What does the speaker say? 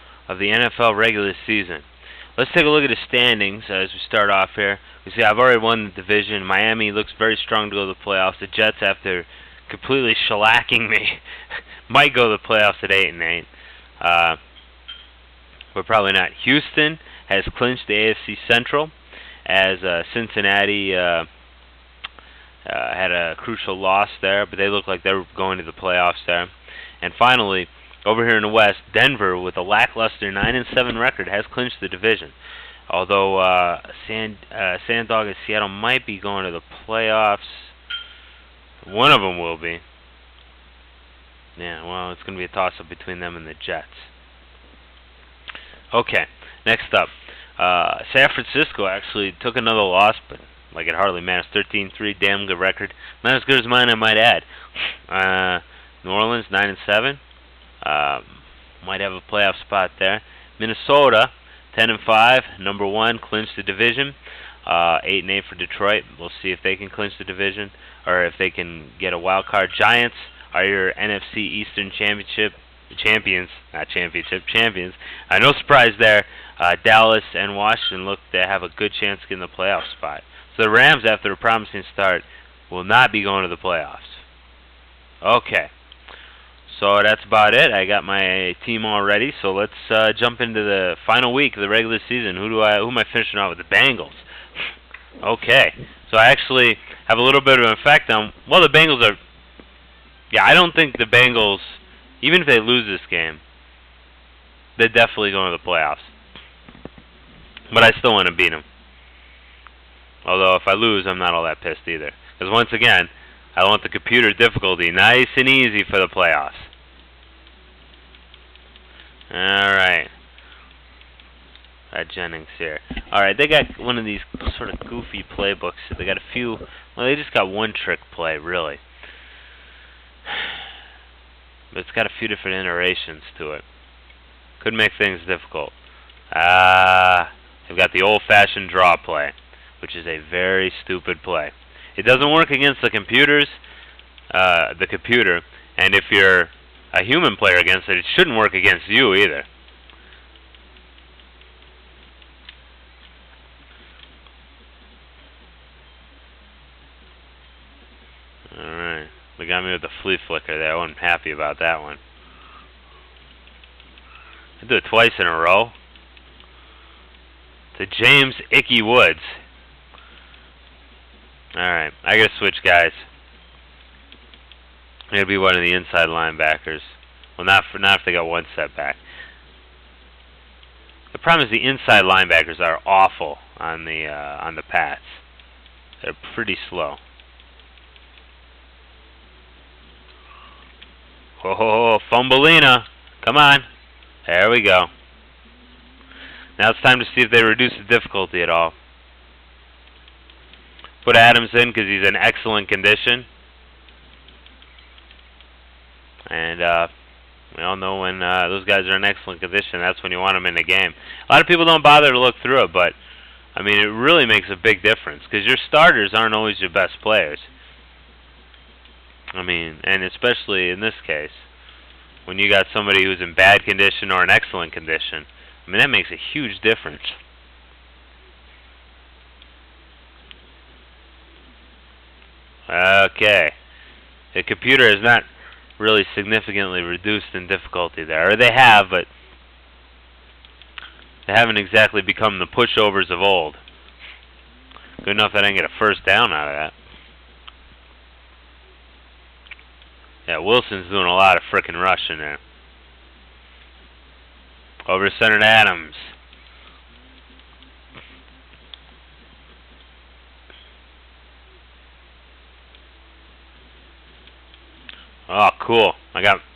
of the NFL regular season. Let's take a look at the standings as we start off here. We see I've already won the division. Miami looks very strong to go to the playoffs. The Jets, after completely shellacking me, might go to the playoffs at eight and eight. Uh, but probably not. Houston has clinched the AFC Central as uh, Cincinnati uh, uh, had a crucial loss there, but they look like they're going to the playoffs there. And finally, over here in the West, Denver, with a lackluster 9 and 7 record, has clinched the division. Although uh, San uh, Sandog and Seattle might be going to the playoffs, one of them will be. Yeah, well, it's going to be a toss-up between them and the Jets. Okay, next up, uh, San Francisco actually took another loss, but like it hardly matters. 13-3, damn good record. Not as good as mine, I might add. Uh, New Orleans nine and seven, um, might have a playoff spot there. Minnesota ten and five, number one, clinched the division. Uh, eight and eight for Detroit. We'll see if they can clinch the division or if they can get a wild card. Giants are your NFC Eastern Championship champions, not championship champions. Uh, no surprise there. Uh, Dallas and Washington look to have a good chance of getting the playoff spot. So the Rams, after a promising start, will not be going to the playoffs. Okay. So that's about it. I got my team all ready. So let's uh, jump into the final week of the regular season. Who do I? Who am I finishing off with? The Bengals. okay. So I actually have a little bit of an effect on. Well, the Bengals are. Yeah, I don't think the Bengals, even if they lose this game, they're definitely going to the playoffs. But I still want to beat them. Although if I lose, I'm not all that pissed either. Because once again, I want the computer difficulty nice and easy for the playoffs. Alright. That Jennings here. Alright, they got one of these sort of goofy playbooks. They got a few, well, they just got one trick play, really. But it's got a few different iterations to it. Could make things difficult. Ah, uh, they've got the old-fashioned draw play, which is a very stupid play. It doesn't work against the computers, uh, the computer, and if you're a human player against it, it shouldn't work against you either. Alright. They got me with the flea flicker there. I wasn't happy about that one. I do it twice in a row. To James Ickey Woods. Alright. I gotta switch guys. It'll be one of the inside linebackers. Well, not for not if they got one setback. The problem is the inside linebackers are awful on the uh, on the Pats. They're pretty slow. Oh, Fumbleina. Come on. There we go. Now it's time to see if they reduce the difficulty at all. Put Adams in because he's in excellent condition. And uh, we all know when uh, those guys are in excellent condition, that's when you want them in the game. A lot of people don't bother to look through it, but I mean, it really makes a big difference because your starters aren't always your best players. I mean, and especially in this case, when you got somebody who's in bad condition or in excellent condition, I mean, that makes a huge difference. Okay. The computer has not really significantly reduced in difficulty there. Or they have, but they haven't exactly become the pushovers of old. Good enough that I can get a first down out of that. Yeah, Wilson's doing a lot of frickin' rushing there. Over to Center Adams. Oh, cool. I got